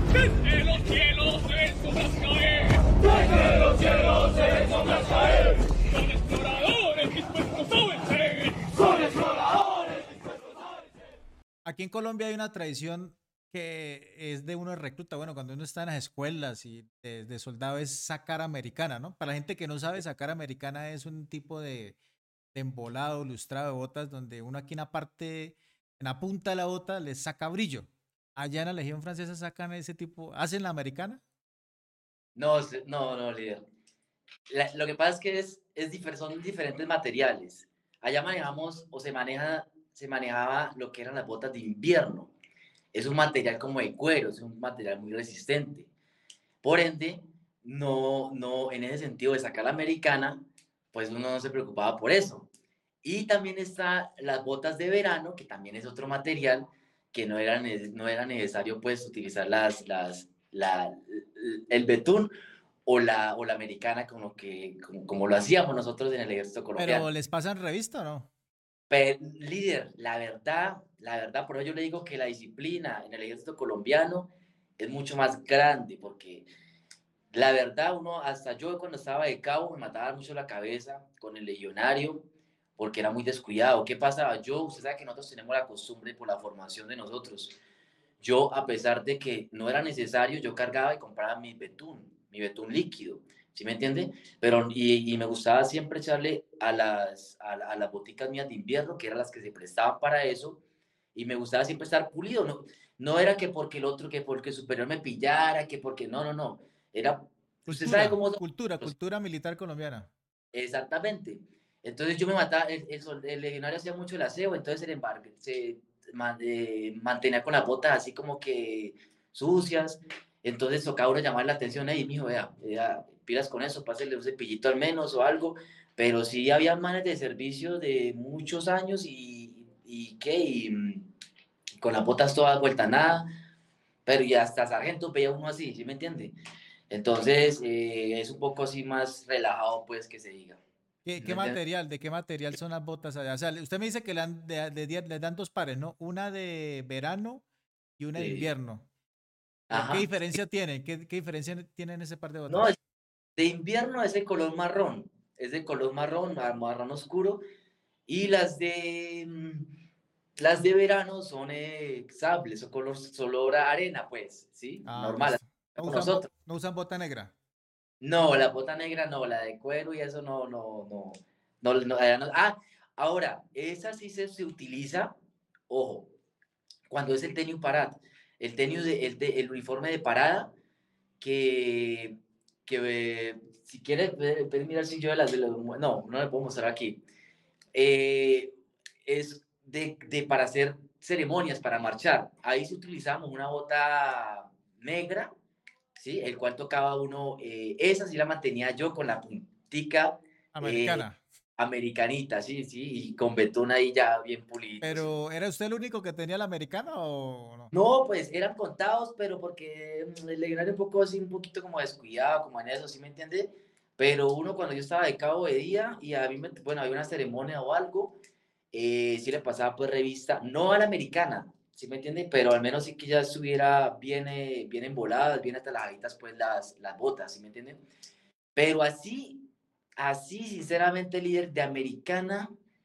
a vencer. ¡Son exploradores dispuestos a vencer! Aquí en Colombia hay una tradición que es de uno recluta. Bueno, cuando uno está en las escuelas y de, de soldado es sacar americana, ¿no? Para la gente que no sabe, sacar americana es un tipo de, de embolado, lustrado de botas, donde uno aquí en la parte, en la punta de la bota, le saca brillo. Allá en la Legión Francesa sacan ese tipo, ¿hacen la americana? No, no, no, líder. La- lo que pasa es que es, es difer- son diferentes materiales. Allá manejamos o se maneja, se manejaba lo que eran las botas de invierno. Es un material como de cuero, es un material muy resistente. Por ende, no, no, en ese sentido de sacar la americana, pues uno no se preocupaba por eso. Y también está las botas de verano, que también es otro material que no era, no era necesario pues utilizar las, las, la, el betún o la, o la americana como, que, como, como lo hacíamos nosotros en el ejército colombiano. Pero les pasan revista o no? Pero, líder, la verdad, la verdad, por eso yo le digo que la disciplina en el ejército colombiano es mucho más grande, porque la verdad, uno, hasta yo cuando estaba de cabo me mataba mucho la cabeza con el legionario, porque era muy descuidado. ¿Qué pasaba? Yo, usted sabe que nosotros tenemos la costumbre por la formación de nosotros. Yo, a pesar de que no era necesario, yo cargaba y compraba mi betún, mi betún líquido. ¿Sí me entiende? Pero, y, y me gustaba siempre echarle a las, a, a las boticas mías de invierno, que eran las que se prestaban para eso, y me gustaba siempre estar pulido. No, no era que porque el otro, que porque el superior me pillara, que porque no, no, no. Era, usted Cultura, sabe cómo cultura, cultura militar colombiana. Exactamente. Entonces yo me mataba, el, el, el legionario hacía mucho el aseo, entonces el embarque se man- eh, mantenía con las botas así como que sucias. Entonces tocaba uno llamar la atención, ahí, mijo, vea, vea, pilas con eso, pásele un cepillito al menos o algo. Pero sí había manes de servicio de muchos años y, y qué, y mm, con las botas todas vuelta nada. Pero y hasta sargento veía uno así, ¿sí me entiende? Entonces eh, es un poco así más relajado, pues, que se diga. ¿Qué, ¿Me qué material, de qué material son las botas allá? O sea, usted me dice que le dan, de- de le dan dos pares, ¿no? Una de verano y una de Sí. invierno. ¿Pero Ajá. ¿Qué diferencia tienen? ¿Qué, qué diferencia tienen ese par de botas? No, de invierno es de color marrón, es de color marrón, ma- marrón oscuro, y las de mm, las de verano son eh, sables o color color arena, pues, ¿sí? Ah, Normal, ¿No usan, nosotros. no usan bota negra? No, la bota negra no, la de cuero y eso no, no, no, no, no, no- Ah, ahora, esa sí se, se utiliza, ojo, cuando es el tenue parad, el tenue de, el, de- el uniforme de parada, que, que eh, si quieres, puedes mirar si yo de las de los, no, no le puedo mostrar aquí, Eh, es de, de para hacer ceremonias, para marchar, ahí sí utilizamos una bota negra, ¿sí? El cual tocaba uno, eh, esa sí la mantenía yo con la puntica Americana. americanita, sí, sí, y con betún ahí ya bien pulido. Pero ¿era usted el único que tenía la americana o no? No, pues eran contados, pero porque mm, el legionario un poco así, un poquito como descuidado, como en eso, ¿sí me entiende? Pero uno cuando yo estaba de cabo de día y a mí, me, bueno, había una ceremonia o algo, eh, sí le pasaba pues revista, no a la americana, ¿sí me entiende? Pero al menos sí que ya estuviera bien, eh, bien emboladas, bien atalajaditas pues las, las botas, ¿sí me entiende? Pero así, así sinceramente líder de americana